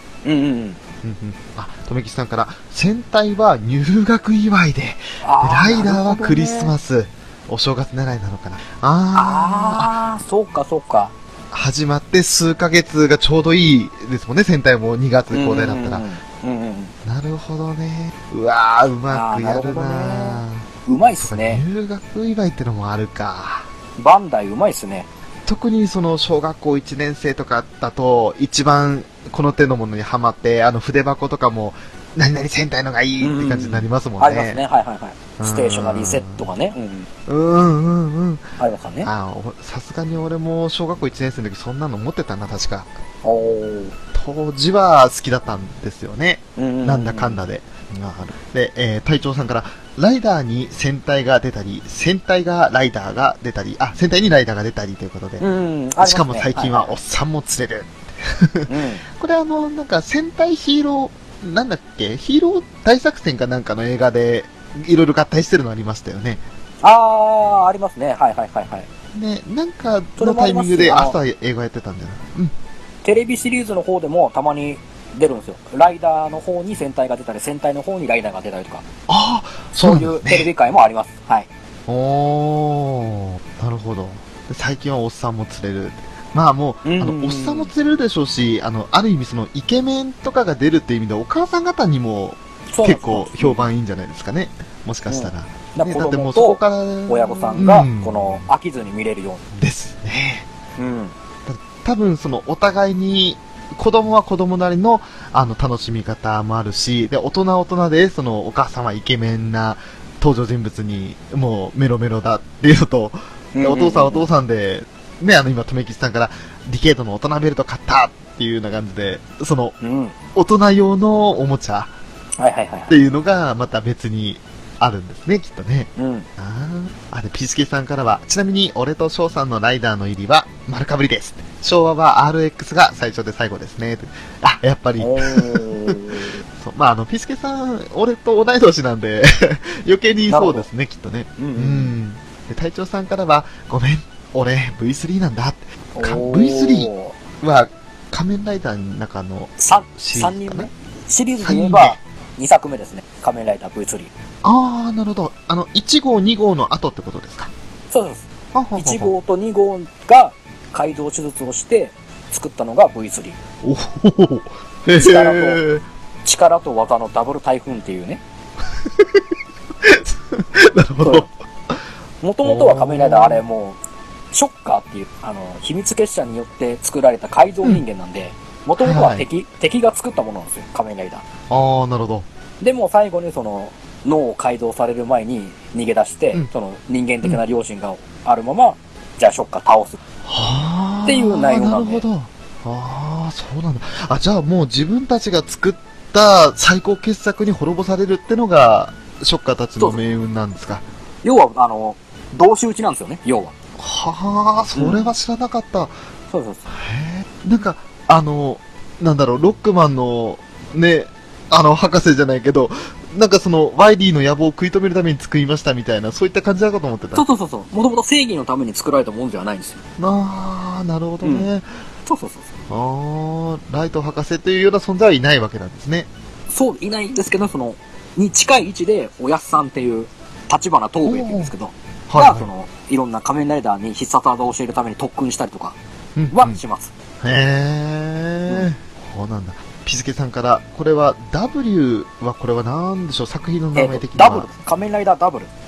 うんうんうん。うんうん。あ、富木さんから、戦隊は入学祝いで、あライダーはクリスマス。ス、お正月狙いなのかな。あああ、そうかそうか。ー始まって数ヶ月がちょうどいいですもんね、戦隊も2月交代だったら。うんうんうん。なるほどね。うわー、うまくやるなあうまいっすね。入学祝いってのもあるか。バンダイうまいっすね。特にその小学校1年生とかだと、一番この手のものにハマって、あの筆箱とかも、何々戦隊のがいいって感じになりますもんね。ありますね。はいはいはい。ステーショナリーセットがね。うんうん。うんうんうん。ありますからね。あおさすがに俺も小学校1年生の時そんなの持ってたな、確か。おー当時は好きだったんですよね。うううなんだかんだで。なるで、えー隊長さんから、ライダーに戦隊が出たり、戦隊がライダーが出たり、あ、戦隊にライダーが出たりということでう。ん、ありますねしかも最近はおいっさんも釣れる。うこれあの、なんか戦隊ヒーロー、なんだっけ、ヒーロー大作戦かなんかの映画で、いろいろ合体してるのありましたよね。ああ、ありますね。はいはいはいはい。ね、なんかそれのもあタイりミまンすグよで朝映画やってたんじゃないうん。テレビシリーズの方でもたまに出るんですよ。ライダーの方に戦隊が出たり、戦隊の方にライダーが出たりとか、ああ、そそううないんうですテレね。ビ界もあります。はい。おー、なるほど。で最近はおっさんも釣れる。まあもう、うんあの、おっさんも釣れるでしょうし、あの、ある意味その、イケメンとかが出るっていう意味で、お母さん方にもそう結なんですよ構評判いいんじゃないですかね。もしかしたら。だねかだらっ子ても供うそことから、親御さんがうん、この、飽きずに見れるよですね。うに。うん。多分そのお互いに子供は子供なりのあの楽しみ方もあるし、で、大人は大人で、そのお母さんはイケメンな登場人物にもうメロメロだっていうのと、でお父さんはお父さんで、ね、あの今、とめきちさんからディケートの大人ベルト買ったっていうような感じで、そのうん。はい大人用のおもちゃはいはいはいっ。ていうのがまた別にあるんですね、きっとね。うん。あーあ、で、ピースケさんからは、ちなみに俺と翔さんのライダーの入りは丸かぶりです。昭和は RX が最初で最後ですね。とあ、やっぱり、おーそうまあ、あの、ピースケさん、俺と同い年なんで、 余計にそうですね、きっとね。う。うんん。で、隊長さんからは、ごめん、俺 V3 なんだ。おかー V3 は、仮面ライダーの中の三、シリー三ズ人かな目シリーズで三言え人ば目、 2作目ですね。仮面ライダー V3。あー、なるほど。あの、1号、2号の後ってことですか。そうです。ははは1。号と2号が改造手術をして作ったのが V3。おほほほ。へ力とー。力と技のダブル台風っていうね。 なるほそどう。もともとは仮面ライダーあれもう、ショッカーっていう、あの、秘密結社によって作られた改造人間なんで、もともとははいはい敵、敵が作ったものなんですよ、仮面ライダー。ああ、なるほど。でも最後にその、脳を改造される前に逃げ出して、うんその人間的な良心があるまま、じゃあショッカー倒す。はあ。っていう内容なんでるほど。ああ、そうなんだ。あ、じゃあもう自分たちが作った最高傑作に滅ぼされるってのが、ショッカーたちの命運なんですか。要は、あの、同士討ちなんですよね、要は。はあ、それは知らなかった。そうそうそう。へえ。なんか、あの、なんだろう、ロックマンの、ね、あの、博士じゃないけど、なんかその、ワイリーの野望を食い止めるために作りましたみたいな、そういった感じだかと思ってた。そうそうそうそう。もともと正義のために作られたもんじゃないんですよ。ああ、なるほどね。そうそうそうそう。ああ、ライト博士というような存在はいないわけなんですね。そういないんですけど、その、に近い位置で、おやっさんっていう、立花東兵っていうんですけど、はい、が、その、いろんな仮面ライダーに必殺技を教えるために特訓したりとかうんうはんします。へえ、そうなんだ。ピズケさんから、これは W はこれは何でしょう作品の名えー前と的には、ダブル、仮面ライダーダブル。